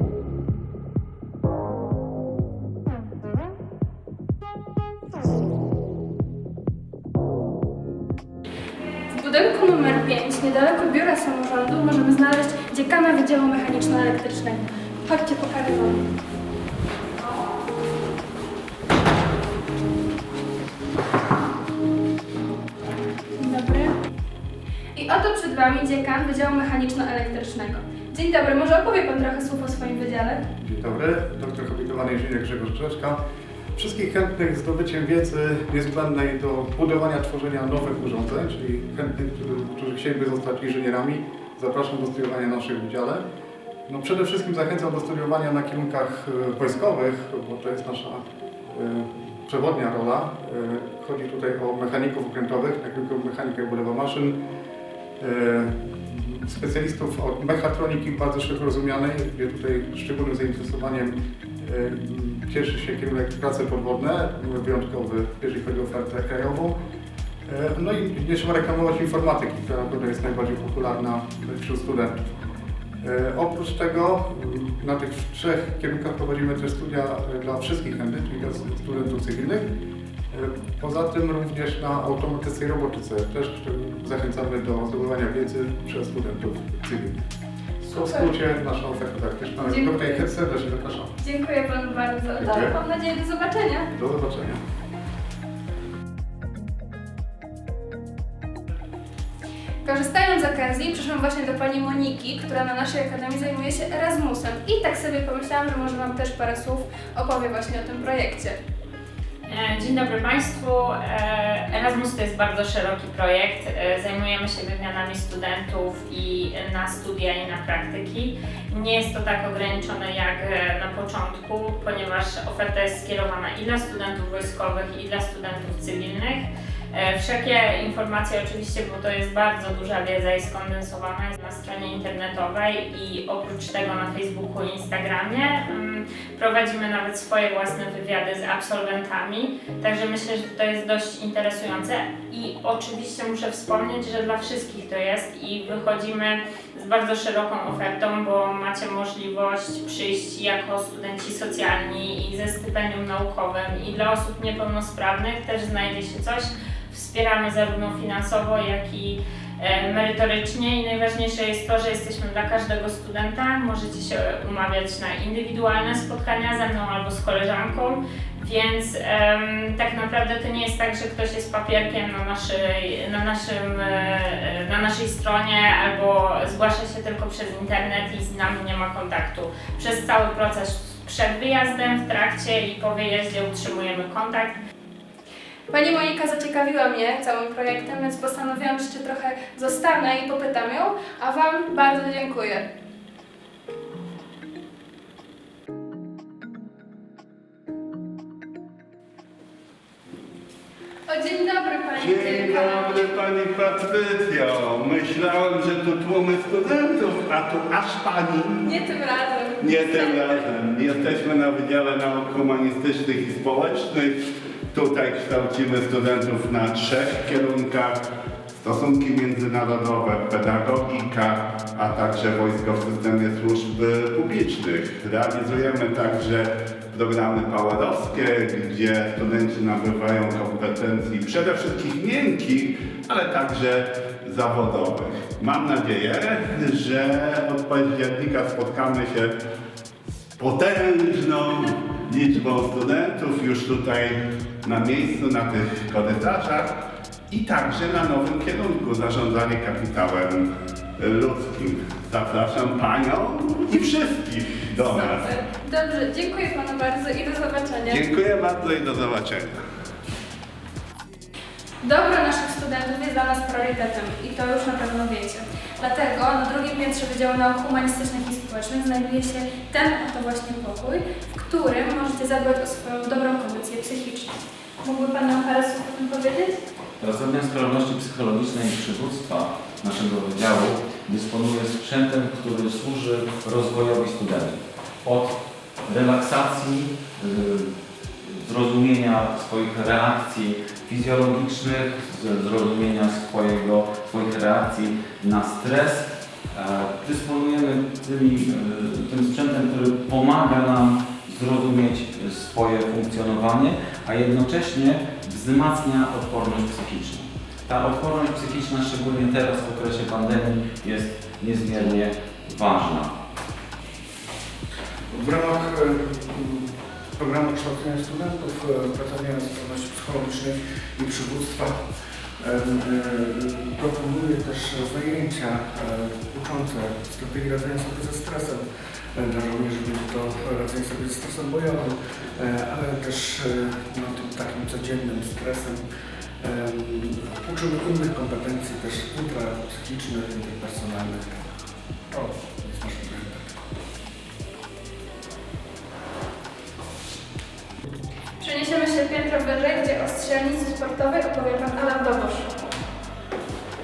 W budynku numer 5, niedaleko biura samorządu, możemy znaleźć dziekana Wydziału Mechaniczno-Elektrycznego. Chodźcie, pokażę Wam. Dzień dobry. I oto przed Wami dziekan Wydziału Mechaniczno-Elektrycznego. Dzień dobry, może opowie Pan trochę słów o swoim wydziale? Dzień dobry, doktor habilitowany inżynier Grzegorz Czeszka. Wszystkich chętnych zdobyciem wiedzy niezbędnej do budowania, tworzenia nowych urządzeń, czyli chętnych, którzy, którzy chcieliby zostać inżynierami, zapraszam do studiowania w naszym wydziale. No przede wszystkim zachęcam do studiowania na kierunkach e, wojskowych, bo to jest nasza e, przewodnia rola. E, chodzi tutaj o mechaników okrętowych, tylko mechanikę budowa maszyn, e, specjalistów od mechatroniki bardzo szeroko rozumianej, gdzie tutaj szczególnym zainteresowaniem e, cieszy się kierunek prace podwodne, wyjątkowy, jeżeli chodzi o ofertę krajową. No i nie trzeba reklamować informatyki, która jest najbardziej popularna wśród studentów. E, Oprócz tego m, na tych trzech kierunkach prowadzimy też studia e, dla wszystkich chętnych, dla studentów cywilnych. E, Poza tym również na automatyce i robotyce też zachęcamy do zdobywania wiedzy przez studentów cywilnych. To w skrócie nasza oferta taktyczna. Dziękuję. Tutaj serdecznie zapraszam. Dziękuję Panu bardzo. Dziękuję. mam nadzieję do zobaczenia. Do zobaczenia. Korzystając z okazji, przyszłam właśnie do Pani Moniki, która na naszej Akademii zajmuje się Erasmusem. I tak sobie pomyślałam, że może Wam też parę słów opowie właśnie o tym projekcie. E, Dzień dobry Państwu. E, Erasmus to jest bardzo szeroki projekt. E, Zajmujemy się wymianami studentów i na studia i na praktyki. Nie jest to tak ograniczone jak na początku, ponieważ oferta jest skierowana i dla studentów wojskowych, i dla studentów cywilnych. E, Wszelkie informacje oczywiście, bo to jest bardzo duża wiedza i skondensowana jest na stronie internetowej i oprócz tego na Facebooku i Instagramie. Mm, Prowadzimy nawet swoje własne wywiady z absolwentami, także myślę, że to jest dość interesujące i oczywiście muszę wspomnieć, że dla wszystkich to jest i wychodzimy z bardzo szeroką ofertą, bo macie możliwość przyjść jako studenci socjalni i ze stypendium naukowym i dla osób niepełnosprawnych też znajdzie się coś. Wspieramy zarówno finansowo, jak i e, merytorycznie i najważniejsze jest to, że jesteśmy dla każdego studenta. Możecie się umawiać na indywidualne spotkania ze mną albo z koleżanką, więc tak naprawdę to nie jest tak, że ktoś jest papierkiem na naszej, na naszym, e, na naszej stronie albo zgłasza się tylko przez internet i z nami nie ma kontaktu. Przez cały proces przed wyjazdem, w trakcie i po wyjeździe utrzymujemy kontakt. Pani Monika zaciekawiła mnie całym projektem, więc postanowiłam, że jeszcze trochę zostanę i popytam ją, a Wam bardzo dziękuję. O, dzień dobry Pani Dzień dobry Pani Patrycjo. Myślałem, że tu tłumy studentów, a tu aż Pani. Nie tym razem. Nie tym razem. Jesteśmy na Wydziale Nauk Humanistycznych i Społecznych. Tutaj kształcimy studentów na trzech kierunkach. Stosunki międzynarodowe, pedagogika, a także wojsko w systemie służb publicznych. Realizujemy także programy powerowskie, gdzie studenci nabywają kompetencji przede wszystkim miękkich, ale także zawodowych. Mam nadzieję, że od października spotkamy się z potężną liczbą studentów już tutaj na miejscu, na tych korytarzach i także na nowym kierunku zarządzanie kapitałem ludzkim. Zapraszam Panią i wszystkich do nas. Dobrze, dziękuję Panu bardzo i do zobaczenia. Dziękuję bardzo i do zobaczenia. Dobro naszych studentów jest dla nas priorytetem i to już na pewno wiecie. Dlatego na drugim piętrze Wydziału Nauk Humanistycznych i Społecznych znajduje się ten oto właśnie pokój, w którym możecie zadbać o swoją dobrą kondycję psychiczną. Mógłby Pan nam parę słów o tym powiedzieć? Pracownia Sprawności Psychologicznej i Przywództwa naszego wydziału dysponuje sprzętem, który służy rozwojowi studentów. Od relaksacji, y, zrozumienia swoich reakcji fizjologicznych, zrozumienia swojego, swoich reakcji na stres. Dysponujemy tymi, e, tym sprzętem, który pomaga nam zrozumieć swoje funkcjonowanie, a jednocześnie wzmacnia odporność psychiczną. Ta odporność psychiczna, szczególnie teraz w okresie pandemii, jest niezmiernie ważna. W ramach e, programu kształcenia studentów e, Pracownia Zdolności Psychologicznej i Przywództwa e, proponuję też zajęcia e, uczące strategii radzenia sobie ze stresem dla żołnierzy. Będzie to radzenie sobie ze stresem bojowym, e, ale też no, tym takim codziennym stresem. Em, Uczymy innych kompetencji też intrapsychicznych, interpersonalnych. To strzelnicy sportowej opowie Adam Dobosz.